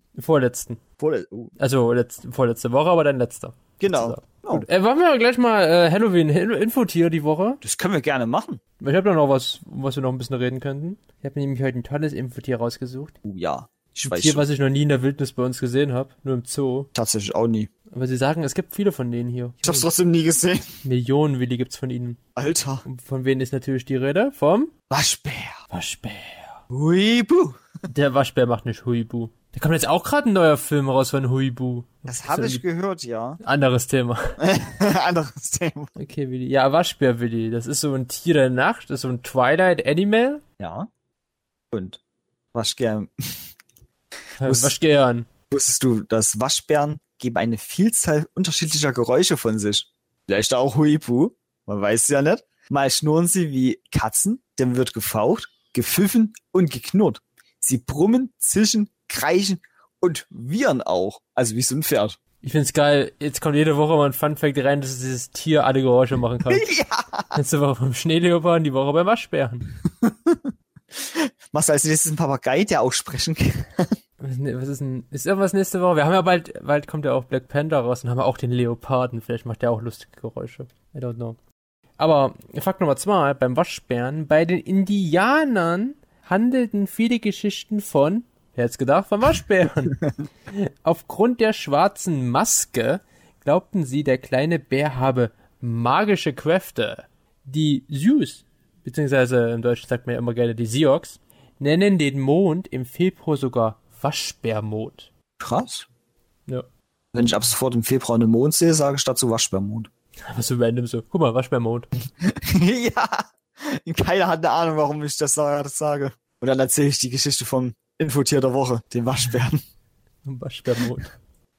Vorletzten. Voll, oh, Also letzt, vorletzte Woche, aber dein letzter. genau. Oh, Äh, wollen wir gleich mal äh, Halloween-Infotier die Woche? das können wir gerne machen. Ich habe da noch was, um was wir noch ein bisschen reden könnten. Ich habe nämlich heute ein tolles Infotier rausgesucht. Oh ja. Ich Ein weiß Tier, schon, was ich noch nie in der Wildnis bei uns gesehen habe, nur im Zoo. tatsächlich auch nie. Aber sie sagen, es gibt viele von denen hier. Ich hab's trotzdem nie gesehen. Millionen Willi gibt's von ihnen. Alter. Und von wem ist natürlich die Rede? Vom Waschbär. Waschbär. Huibu. Der Waschbär macht nicht Huibu. Da kommt jetzt auch gerade ein neuer Film raus von Huibu. Das habe ich gehört, ja. Anderes Thema. Anderes Thema. Okay, Willi. Ja, Waschbär, Willi. Das ist so ein Tier der Nacht. Das ist so ein Twilight Animal. Ja. Und Waschbär Äh, Muss- Waschgern. Wusstest du, dass Waschbären geben eine Vielzahl unterschiedlicher Geräusche von sich? Vielleicht auch Huipu, man weiß ja nicht. Mal schnurren sie wie Katzen, dann wird gefaucht, gepfiffen und geknurrt. Sie brummen, zischen, kreischen und wiehern auch. Also wie so ein Pferd. Ich find's geil. Jetzt kommt jede Woche mal ein Fun Fact rein, dass dieses Tier alle Geräusche machen kann. Ja. Letzte Woche vom Schneeleoparden, die Woche beim Waschbären. Machst du als nächstes einen Papagei, der auch sprechen kann? Was ist denn- was ist denn, ist irgendwas nächste Woche? Wir haben ja bald, bald kommt ja auch Black Panther raus und haben ja auch den Leoparden. Vielleicht macht der auch lustige Geräusche. I don't know. Aber Fakt Nummer zwei, beim Waschbären, bei den Indianern handelten viele Geschichten von, wer hätte gedacht, von Waschbären. Aufgrund der schwarzen Maske glaubten sie, der kleine Bär habe magische Kräfte. Die Zeus, beziehungsweise im Deutschen sagt man ja immer gerne die Siox, nennen den Mond im Februar sogar Waschbärmond. Krass. Ja. Wenn ich ab sofort im Februar einen Mond sehe, sage ich dazu Waschbärmond. Was so random so. Guck mal, Waschbärmond. ja. Keiner hat eine Ahnung, warum ich das sa- das sage. Und dann erzähle ich die Geschichte vom Infotier der Woche, den Waschbären. Waschbärmond.